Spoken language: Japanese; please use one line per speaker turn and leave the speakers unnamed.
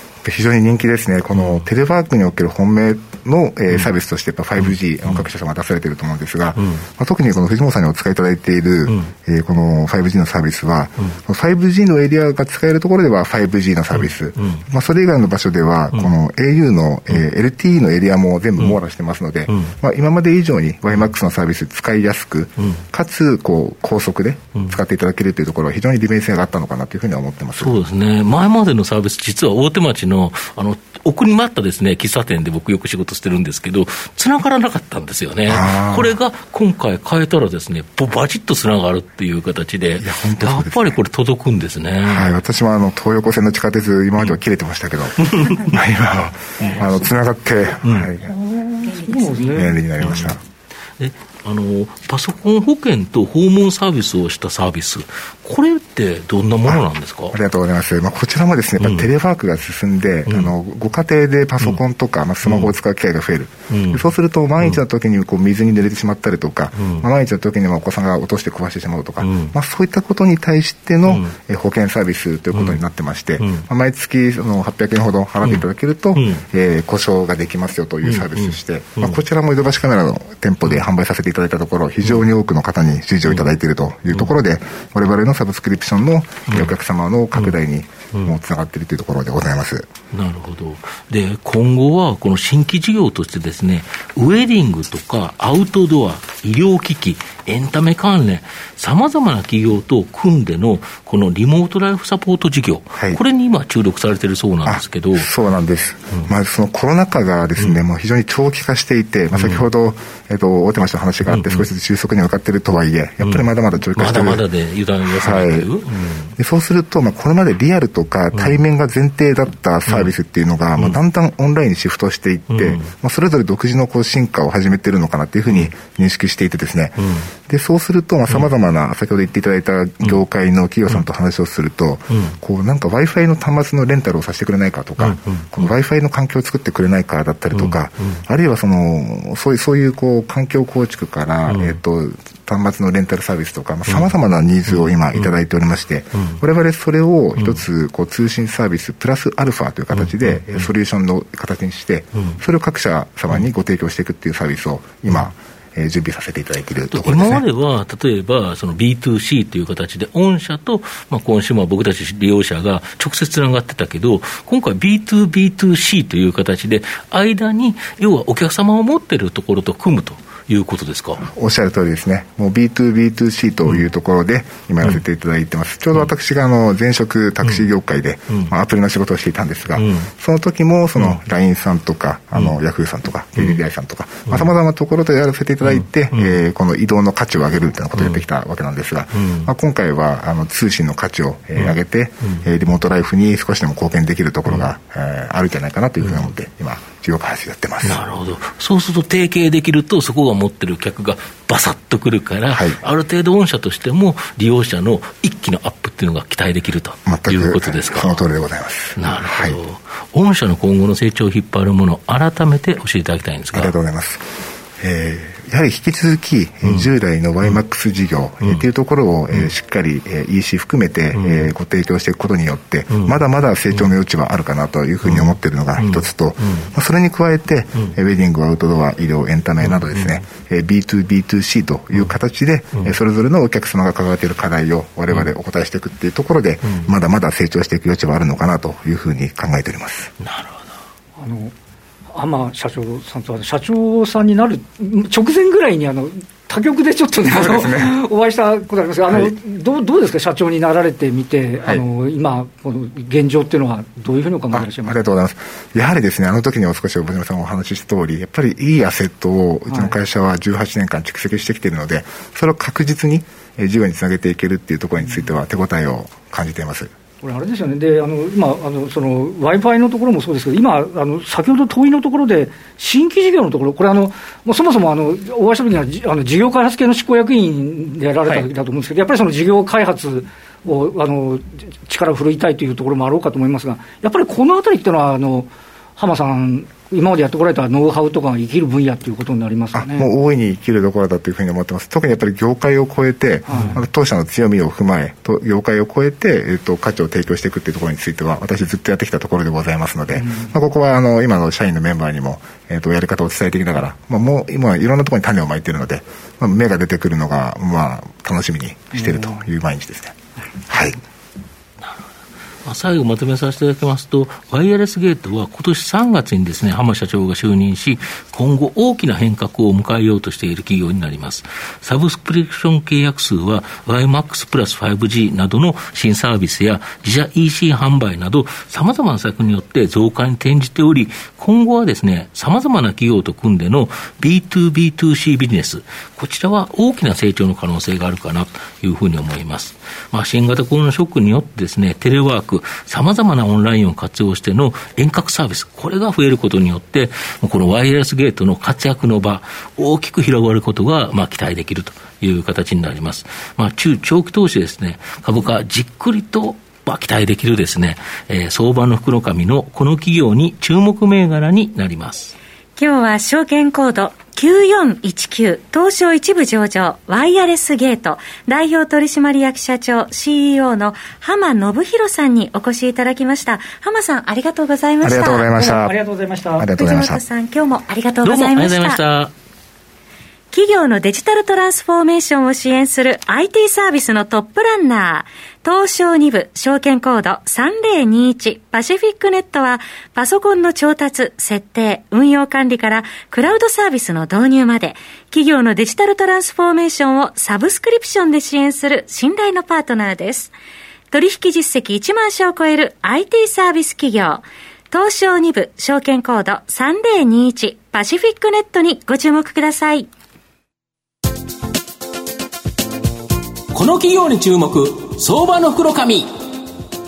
非常に人気ですね。このテレワークにおける本命の、えー、サービスとしてやっぱ 5G、うん、各社様出されていると思うんですが、うん、まあ、特にこの藤本さんにお使いいただいている、うん、えー、この 5G のサービスは、うん、5G のエリアが使えるところでは 5G のサービス、まあ、それ以外の場所では、この au の、えー、LTE のエリアも全部網羅してますので、まあ、今まで以上に YMAX のサービス使いやすく、かつこう高速で使っていただけるというところは非常に利便性があったのかなというふうには思ってます。
そうですね。前までのサービス実は大手町のあの奥にあったですね喫茶店で僕よく仕事してるんですけどつながらなかったんですよね。これが今回変えたらですね、バチッとつながるっていう形で、ややっぱりこれ届くんですね。
はい、私もあの東横線の地下鉄、今までは切れてましたけど、今は、あの、つながって、はい、便利になりました。
であのパソコン保険と訪問サービスをしたサービス、これってどんなものなんですか？
ありがとうございます、まあ、こちらもですね、やっぱテレワークが進んで、うん、あのご家庭でパソコンとか、まあ、スマホを使う機会が増える、うん、そうすると、万一の時にこに水に濡れてしまったりとか、うん、まあ、万一の時にお子さんが落として壊してしまうとか、まあ、そういったことに対しての、え保険サービスということになってまして、まあ、毎月その800円ほど払っていただけると、うん、えー、故障ができますよというサービスとして、まあ、こちらも江戸橋カメラの店舗で販売させていただいたところ、非常常に多くの方に支持をいただいているというところで、われわれのサブスクリプションのお客様の拡大にもつながっているというところでございます。
なるほど。で、今後はこの新規事業としてですね、ウェディングとかアウトドア、医療機器、エンタメ関連、さまざまな企業と組んでの、このリモートライフサポート事業、はい、これに今、注力されてるそうなんですけど。
そうなんです。うん、まあ、そのコロナ禍がですね、うん、もう非常に長期化していて、まあ、先ほど、えっと、大手町の話があって、少しずつ収束に向かっているとはいえ、やっぱりまだまだ長期化している。
まだまだで油断がさないという。はい
でそうすると、まあ、これまでリアルとか対面が前提だったサービスっていうのが、まあ、だんだんオンラインにシフトしていって、まあ、それぞれ独自のこう進化を始めているのかなというふうに認識していてですね、でそうするとさまざ、まな先ほど言っていただいた業界の企業さんと話をすると、こうなんか w i f i の端末のレンタルをさせてくれないかとか、w i f i の環境を作ってくれないかだったりとか、あるいはそのそういうそういうこう環境構築から、えーと端末のレンタルサービスとかさまざ、まなニーズを今頂いておりまして、我々それを一つこう通信サービスプラスアルファという形でソリューションの形にしてそれを各社様にご提供していくっていうサービスを今え準備させていただいているところ、
ね、今までは、例えばその B2C という形で、御社と、まあ、今週も僕たち利用者が直接つながってたけど、今回 B2B2C という形で、間に、要はお客様を持っているところと組むと。いうことですか？
おっしゃる通りですね、もう B2B2C というところで、今やらせていただいてます、うん、ちょうど私があの前職、タクシー業界で、うん。まあ、アプリの仕事をしていたんですが、うん、その時もその LINE さんとか、あの Yahoo さんとか、KDDI さんとか、さまざ、まなところでやらせていただいて、うん、えー、この移動の価値を上げるというようなことをやってきたわけなんですが、まあ、今回はあの通信の価値を、えー、上げて、うん、リモートライフに少しでも貢献できるところが、えー、あるんじゃないかなというふうに思って、今、事業開発やってます
なるほど、そうすると提携できると、そこが持ってる客がばさっとくるから、はい、ある程度、御社としても利用者の一気のアップっていうのが期待できるということですか？
その通りでございます。
なるほど、はい、御社の今後の成長を引っ張るもの、改めて教えていただきたいんですが。
ありがとうございます。えーやはり引き続き、うん、従来の YMAX 事業、うん、っていうところを、えー、しっかり、えー、EC 含めて、ご提供していくことによって、うん、まだまだ成長の余地はあるかなというふうに思っているのが一つと、まあ、それに加えて、うん、ウェディングアウトドア医療エンタメなどですね、えー、B2B2C という形で、うん、それぞれのお客様が抱えている課題を我々お答えしていくっていうところで、まだまだ成長していく余地はあるのかなというふうに考えております。
なるほど。あの
天社長さんと社長さんになる直前ぐらいにあの他局でちょっとね、ね、お会いしたことありますが、あの、はい、どうどうですか、社長になられてみて、はい、あの今、この現状っていうのは、どういうふうにお考えらっしゃいます
ありがとうございます。やはりですね、あの時にも少し小島さんお話しした通り、やっぱりいいアセットをうちの会社は18年間蓄積してきているので、それを確実に事業につなげていけるっていうところについては、手応えを感じています。
これ、あれですよね、であの今、あのその w i f i のところもそうですけど、今、あの先ほど問いのところで、新規事業のところ、これあの、もうそもそもあのお会いしたときにはあの、事業開発系の執行役員でやられた時だと思うんですけど、はい、やっぱりその事業開発をあの力を振るいたいというところもあろうかと思いますが、やっぱりこのあたりっていうのは、あの浜さん、今までやってこられたノウハウとかが生きる分野ということになりますかね。
もう大いに生きるところだというふうに思ってます、特にやっぱり業界を超えて、はい、当社の強みを踏まえ、と業界を超えて、えーと、価値を提供していくというところについては、私、ずっとやってきたところでございますので、うん、まあ、ここはあの今の社員のメンバーにも、えーと、やり方を伝えていきながら、まあ、もう今、いろんなところに種をまいているので、まあ、芽が出てくるのが、まあ、楽しみにしているという毎日ですね。はい。
まあ、最後まとめさせていただきますと、ワイヤレスゲートは今年3月にですね、浜社長が就任し、今後大きな変革を迎えようとしている企業になります。サブスクリプション契約数は YMAX プラス 5G などの新サービスや自社 EC 販売など様々な策によって増加に転じており、今後はですね、様々な企業と組んでの B2B2C ビジネス、こちらは大きな成長の可能性があるかなというふうに思います。まあ、新型コロナショックによってですね、テレワーク、さまざまなオンラインを活用しての遠隔サービス、これが増えることによって、このワイヤレスゲートの活躍の場、大きく広がることが、まあ、期待できるという形になります。まあ、中長期投資ですね、株価じっくりとまあ、期待できるですね、えー、相場の袋紙のこの企業に注目銘柄になります。
今日は証券コード9419東証一部上場ワイヤレスゲート代表取締役社長 CEO の浜信弘さんにお越しいただきました浜さんありがとうございましたありがとうございました
ありがとうございました
ありがとうございました
藤本さん今日もありがとうございました企業のデジタルトランスフォーメーションを支援する IT サービスのトップランナー、東証2部証券コード3021パシフィックネットはパソコンの調達、設定、運用管理からクラウドサービスの導入まで。企業のデジタルトランスフォーメーションをサブスクリプションで支援する信頼のパートナーです。取引実績1万社を超える IT サービス企業、東証2部証券コード3021パシフィックネットにご注目ください。
この企業に注目相場の袋紙
こ